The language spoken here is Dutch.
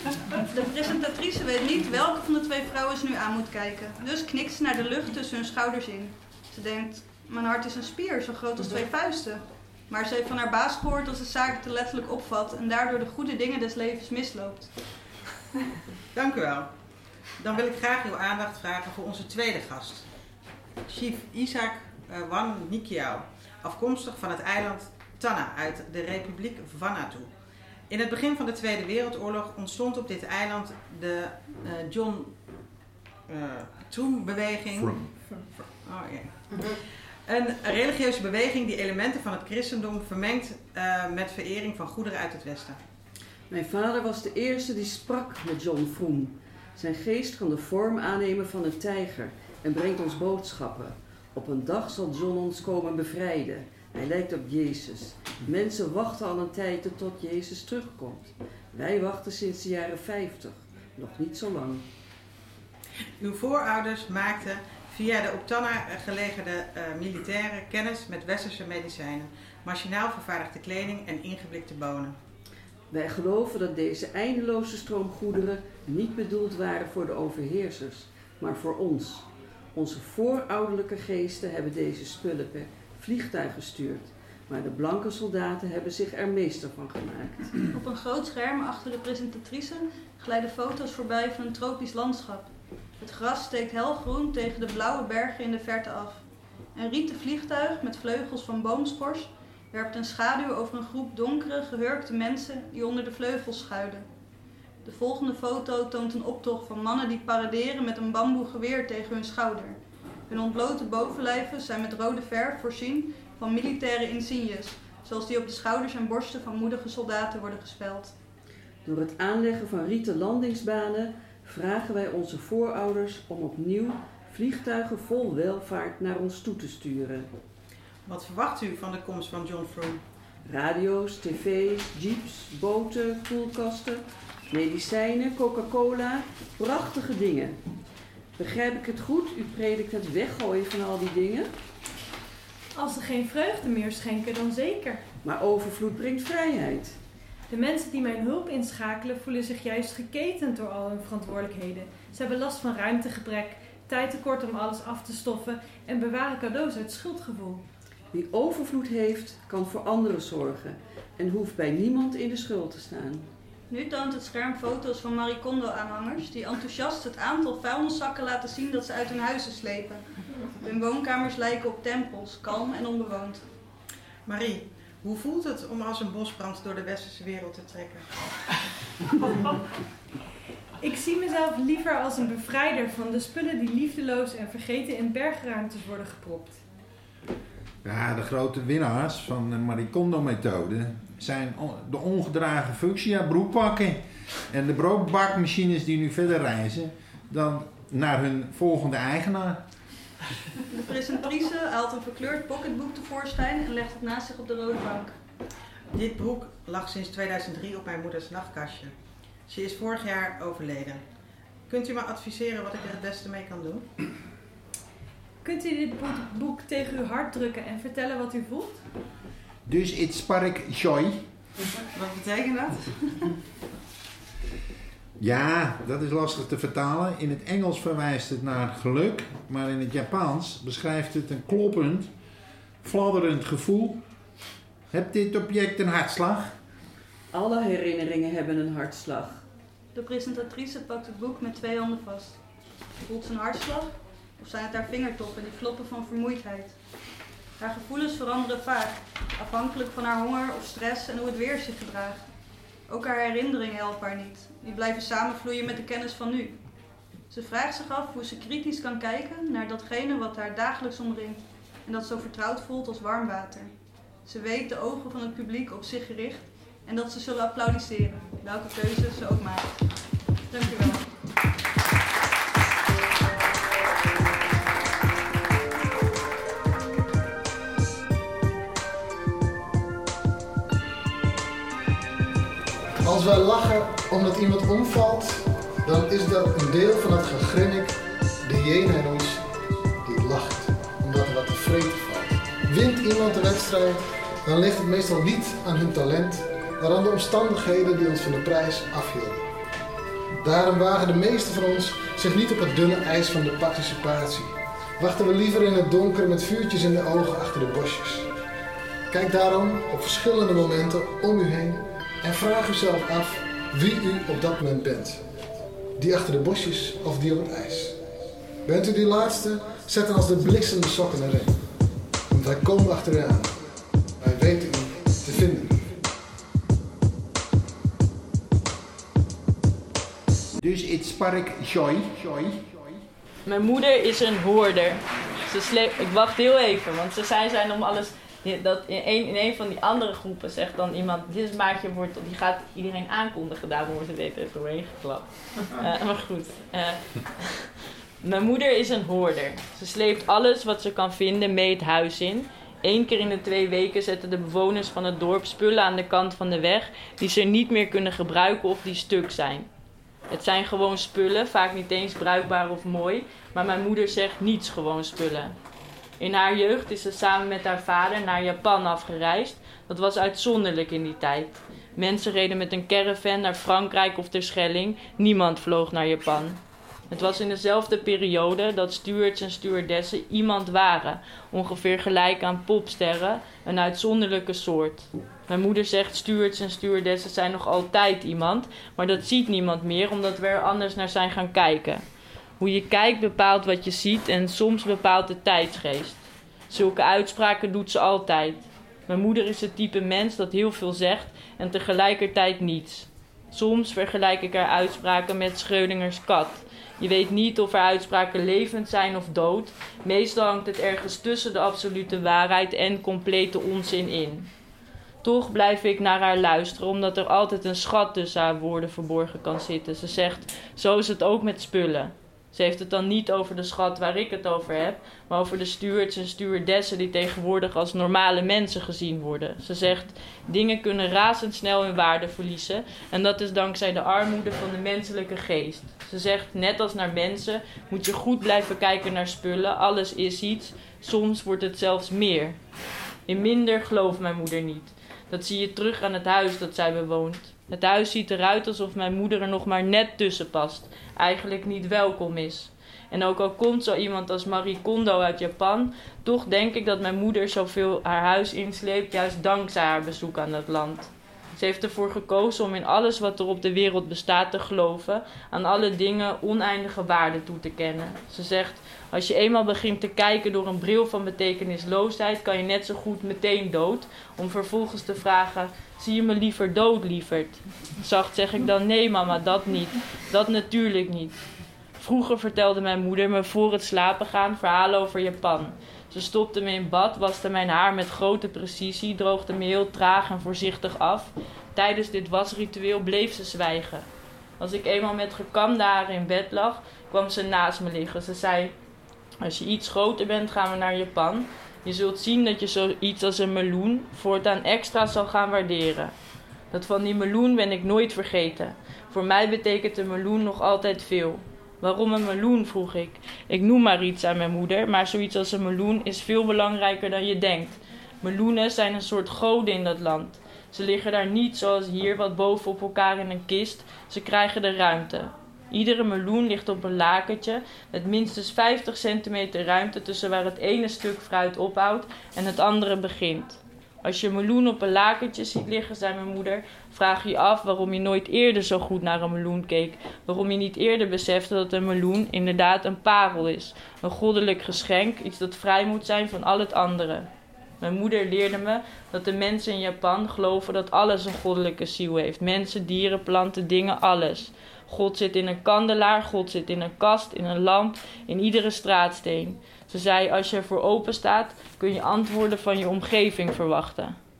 De presentatrice weet niet welke van de twee vrouwen ze nu aan moet kijken. Dus knikt ze naar de lucht tussen hun schouders in. Ze denkt, Mijn hart is een spier, zo groot als twee vuisten. Maar ze heeft van haar baas gehoord dat ze zaken te letterlijk opvat en daardoor de goede dingen des levens misloopt. Dank u wel. Dan wil ik graag uw aandacht vragen voor onze tweede gast. Chief Isaac uh, Wan Nikiao, afkomstig van het eiland Tanna uit de Republiek Vanuatu. In het begin van de Tweede Wereldoorlog ontstond op dit eiland de uh, John uh, Troem-beweging. Oh, yeah. Een religieuze beweging die elementen van het christendom vermengt uh, met verering van goederen uit het Westen. Mijn vader was de eerste die sprak met John Froome. Zijn geest kan de vorm aannemen van een tijger en brengt ons boodschappen. Op een dag zal John ons komen bevrijden. Hij lijkt op Jezus. Mensen wachten al een tijd tot Jezus terugkomt. Wij wachten sinds de jaren 50. Nog niet zo lang. Uw voorouders maakten via de op Tanna gelegerde uh, militairen kennis met westerse medicijnen, machinaal vervaardigde kleding en ingeblikte bonen. Wij geloven dat deze eindeloze stroom goederen niet bedoeld waren voor de overheersers, maar voor ons. Onze voorouderlijke geesten hebben deze spullen per vliegtuig gestuurd, maar de blanke soldaten hebben zich er meester van gemaakt. Op een groot scherm achter de presentatrice glijden foto's voorbij van een tropisch landschap. Het gras steekt helgroen tegen de blauwe bergen in de verte af. Een rieten vliegtuig met vleugels van boomschors werpt een schaduw over een groep donkere, gehurkte mensen die onder de vleugels schuilen. De volgende foto toont een optocht van mannen die paraderen met een bamboe geweer tegen hun schouder. Hun ontblote bovenlijven zijn met rode verf voorzien van militaire insignes, zoals die op de schouders en borsten van moedige soldaten worden gespeld. Door het aanleggen van rieten landingsbanen vragen wij onze voorouders om opnieuw vliegtuigen vol welvaart naar ons toe te sturen. Wat verwacht u van de komst van John Froome? Radio's, tv's, jeeps, boten, koelkasten, medicijnen, Coca-Cola, prachtige dingen. Begrijp ik het goed? U predikt het weggooien van al die dingen? Als ze geen vreugde meer schenken, dan zeker. Maar overvloed brengt vrijheid. De mensen die mijn hulp inschakelen voelen zich juist geketend door al hun verantwoordelijkheden. Ze hebben last van ruimtegebrek, tijd tekort om alles af te stoffen en bewaren cadeaus uit schuldgevoel. Wie overvloed heeft, kan voor anderen zorgen en hoeft bij niemand in de schuld te staan. Nu toont het scherm foto's van Marie Kondo-aanhangers die enthousiast het aantal vuilniszakken laten zien dat ze uit hun huizen slepen. Hun woonkamers lijken op tempels, kalm en onbewoond. Marie, hoe voelt het om als een bosbrand door de westerse wereld te trekken? Ik zie mezelf liever als een bevrijder van de spullen die liefdeloos en vergeten in bergruimtes worden gepropt. Ja, de grote winnaars van de Marie Kondo-methode zijn de ongedragen fuchsia broekpakken en de broodbakmachines die nu verder reizen dan naar hun volgende eigenaar. De presentatrice haalt een verkleurd pocketboek tevoorschijn en legt het naast zich op de rode bank. Dit boek lag sinds 2003 op mijn moeders nachtkastje. Ze is vorig jaar overleden. Kunt u me adviseren wat ik er het beste mee kan doen? Kunt u dit boek tegen uw hart drukken en vertellen wat u voelt? Dus it spark joy. Wat betekent dat? Ja, dat is lastig te vertalen. In het Engels verwijst het naar geluk, maar in het Japans beschrijft het een kloppend, fladderend gevoel. Hebt dit object een hartslag? Alle herinneringen hebben een hartslag. De presentatrice pakt het boek met twee handen vast. Voelt ze een hartslag? Of zijn het haar vingertoppen die floppen van vermoeidheid? Haar gevoelens veranderen vaak, afhankelijk van haar honger of stress en hoe het weer zich gedraagt. Ook haar herinneringen helpen haar niet. Die blijven samenvloeien met de kennis van nu. Ze vraagt zich af hoe ze kritisch kan kijken naar datgene wat haar dagelijks omringt en dat zo vertrouwd voelt als warm water. Ze weet de ogen van het publiek op zich gericht en dat ze zullen applaudisseren, welke keuze ze ook maakt. Dank u wel. Als wij lachen omdat iemand omvalt, dan is dat een deel van het gegrinnik, de jene in ons, die lacht omdat er wat te valt. Wint iemand de wedstrijd, dan ligt het meestal niet aan hun talent, maar aan de omstandigheden die ons van de prijs afhielden. Daarom wagen de meesten van ons zich niet op het dunne ijs van de participatie. wachten we liever in het donker met vuurtjes in de ogen achter de bosjes. Kijk daarom op verschillende momenten om u heen en vraag uzelf af wie u op dat moment bent. Die achter de bosjes of die op het ijs. Bent u die laatste, zet dan als de bliksem de sokken erin. Want wij komen achter u aan. Wij weten u te vinden. Dus het spark joy. joy. Mijn moeder is een hoorder. Ze sleep, ik wacht heel even, want ze zijn, zijn om alles. Dat in, een, in een van die andere groepen zegt dan iemand: Dit is maatje wortel, die gaat iedereen aankondigen. Daarom wordt het even doorheen geklapt. Uh, maar goed. Uh, mijn moeder is een hoorder. Ze sleept alles wat ze kan vinden mee het huis in. Eén keer in de twee weken zetten de bewoners van het dorp spullen aan de kant van de weg die ze niet meer kunnen gebruiken of die stuk zijn. Het zijn gewoon spullen, vaak niet eens bruikbaar of mooi, maar mijn moeder zegt niets gewoon spullen. In haar jeugd is ze samen met haar vader naar Japan afgereisd. Dat was uitzonderlijk in die tijd. Mensen reden met een caravan naar Frankrijk of Terschelling. Niemand vloog naar Japan. Het was in dezelfde periode dat stewards en stewardessen iemand waren, ongeveer gelijk aan popsterren, een uitzonderlijke soort. Mijn moeder zegt stewards en stewardessen zijn nog altijd iemand, maar dat ziet niemand meer omdat we er anders naar zijn gaan kijken. Hoe je kijkt bepaalt wat je ziet en soms bepaalt de tijdsgeest. Zulke uitspraken doet ze altijd. Mijn moeder is het type mens dat heel veel zegt en tegelijkertijd niets. Soms vergelijk ik haar uitspraken met Schreudingers kat. Je weet niet of haar uitspraken levend zijn of dood. Meestal hangt het ergens tussen de absolute waarheid en complete onzin in. Toch blijf ik naar haar luisteren, omdat er altijd een schat tussen haar woorden verborgen kan zitten. Ze zegt: Zo is het ook met spullen. Ze heeft het dan niet over de schat waar ik het over heb, maar over de stewards en stewardessen die tegenwoordig als normale mensen gezien worden. Ze zegt: Dingen kunnen razendsnel hun waarde verliezen en dat is dankzij de armoede van de menselijke geest. Ze zegt: Net als naar mensen moet je goed blijven kijken naar spullen. Alles is iets, soms wordt het zelfs meer. In minder gelooft mijn moeder niet. Dat zie je terug aan het huis dat zij bewoont. Het huis ziet eruit alsof mijn moeder er nog maar net tussen past, eigenlijk niet welkom is. En ook al komt zo iemand als Marie Kondo uit Japan, toch denk ik dat mijn moeder zoveel haar huis insleept, juist dankzij haar bezoek aan dat land. Ze heeft ervoor gekozen om in alles wat er op de wereld bestaat te geloven, aan alle dingen oneindige waarde toe te kennen. Ze zegt: Als je eenmaal begint te kijken door een bril van betekenisloosheid, kan je net zo goed meteen dood, om vervolgens te vragen: Zie je me liever dood, lieverd? Zacht zeg ik dan: Nee, mama, dat niet. Dat natuurlijk niet. Vroeger vertelde mijn moeder me voor het slapen gaan verhalen over Japan. Ze stopte me in bad, waste mijn haar met grote precisie, droogde me heel traag en voorzichtig af. Tijdens dit wasritueel bleef ze zwijgen. Als ik eenmaal met gekamde haren in bed lag, kwam ze naast me liggen. Ze zei: Als je iets groter bent, gaan we naar Japan. Je zult zien dat je zoiets als een meloen voortaan extra zal gaan waarderen. Dat van die meloen ben ik nooit vergeten. Voor mij betekent een meloen nog altijd veel. Waarom een meloen? vroeg ik. Ik noem maar iets aan mijn moeder, maar zoiets als een meloen is veel belangrijker dan je denkt. Meloenen zijn een soort goden in dat land. Ze liggen daar niet zoals hier, wat boven op elkaar in een kist. Ze krijgen de ruimte. Iedere meloen ligt op een lakentje met minstens 50 centimeter ruimte tussen waar het ene stuk fruit ophoudt en het andere begint. Als je meloen op een lakentje ziet liggen, zei mijn moeder, vraag je af waarom je nooit eerder zo goed naar een meloen keek. Waarom je niet eerder besefte dat een meloen inderdaad een parel is. Een goddelijk geschenk, iets dat vrij moet zijn van al het andere. Mijn moeder leerde me dat de mensen in Japan geloven dat alles een goddelijke ziel heeft. Mensen, dieren, planten, dingen, alles. God zit in een kandelaar, God zit in een kast, in een lamp, in iedere straatsteen. Ze zei: Als je ervoor open staat, kun je antwoorden van je omgeving verwachten.